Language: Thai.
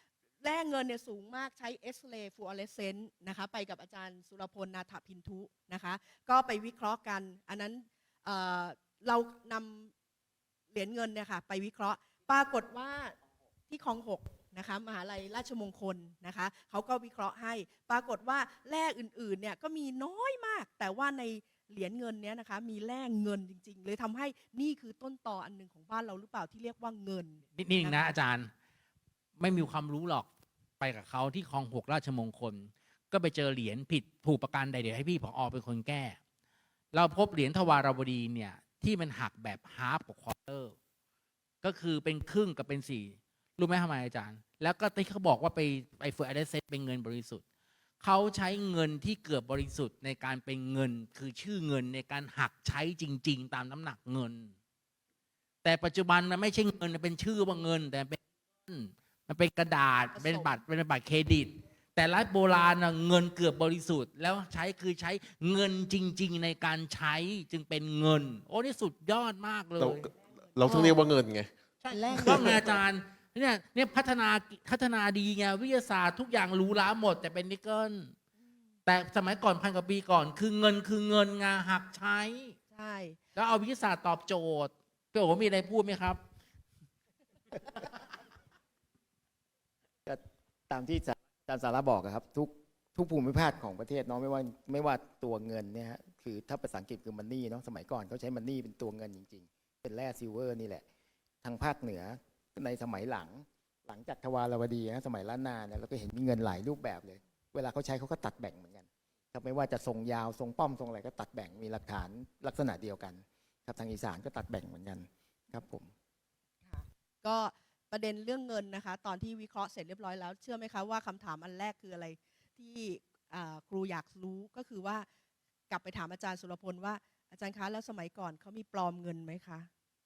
แร่เงินเนี่ยสูงมากใช้เอ็กซเรย์ฟลูออเรสเซนต์นะคะไปกับอาจารย์สุรพลนาถพินทุนะคะก็ไปวิเคราะห์กัน อันนั้นเเรานำเหรียญเงินเนี่ยค่ะไปวิเคราะห์ปรากฏว่าที่คลองหก นะคะมหาลัยราชมงคลนะคะเขาก็วิเคราะห์ให้ปรากฏว่าแร่อื่นๆเนี่ยก็มีน้อยมาก แต่ว่าในเหรียญเงินเนี้ยนะคะมีแร่เงินจริง ๆ เลยทำให้นี่คือต้นตออันหนึ่งของบ้านเราหรือเปล่าที่เรียกว่าเงินนิดนึงนะอาจารย์ไม่มีความรู้หรอกไปกับเขาที่คลองหกราชมงคล ก็ไปเจอเหรียญผิดผูกประการใดเดี๋ยวให้พี่ผอเป็นคนแก้ เราพบเหรียญทวารวดีเนี่ยที่มันหักแบบฮาร์ปกับควอเตอร์ก็คือเป็นครึ่งกับเป็นสี่รู้ไหมทำไมอาจารย์ แล้วก็ที่เขาบอกว่าไปไปเฟอร์อเดเซตเป็นเงินบริสุทธิ์เขาใช้เงินที่เกือบบริสุทธิ์ในการเป็นเงินคือชื่อเงินในการหักใช้จริง ๆ ตามน้ำหนักเงิน แต่ปัจจุบันมันไม่ใช่เงินมันเป็นชื่อว่าเงิน แต่เป็นมันเป็นกระดาษผสมเป็นบัตรเป็นบัตรเครดิต แต่รัฐโบราณน่ะเงินเกือบบริสุทธิ์ แล้วใช้คือใช้เงินจริง ๆ ในการใช้จึงเป็นเงิน โอ้นี่สุดยอดมากเลเรายเราต้องเรียกว่าเงินไงใช่แลกก็ไงอาจารย์ เนี่ยเนี่ยพัฒนาพัฒนาดีไงวิทยาศาสตร์ทุกอย่างหรู้ล้าหมด แต่เป็นนิกเกิลแต่สมัยก่อนพันกว่าปีก่อน คือเงินคือเงินงาหักใช้ ใช่ แล้วเอาวิทยาศาสตร์ตอบโจทย์พี่โอ๋มีอะไรพูดไหมครับ ก็ตามที่อาจารย์สาระบอกอะครับ ทุกทุกภูมิภาคของประเทศเนาะไม่ว่าไม่ว่าตัวเงินเนี่ยฮะคือถ้าภาษาอังกฤษคือมันนี่เนาะสมัยก่อนเขาใช้มันนี่เป็นตัวเงินจริง ๆ เป็นแร่ซิลเวอร์นี่แหละ ทางภาคเหนือ ในสมัยหลัง หลังจากทวารวดีนะสมัยล้านนาเนี่ยเราก็เห็นมีเงินหลายรูปแบบเลย เวลาเขาใช้เขาก็ตัดแบ่งเหมือนกันครับไม่ว่าจะทรงยาวทรงป้อมทรงอะไรก็ตัดแบ่งมีหลักฐานลักษณะเดียวกัน ครับทางอีสานก็ตัดแบ่งเหมือนกันครับผมก็ประเด็นเรื่องเงินนะคะ ตอนที่วิเคราะห์เสร็จเรียบร้อยแล้ว เชื่อไหมคะว่าคำถามอันแรกคืออะไรที่ครูอยากรู้ก็คือว่ากลับไปถามอาจารย์สุรพลว่าอาจารย์คะแล้วสมัยก่อนเขามีปลอมเงินไหมคะ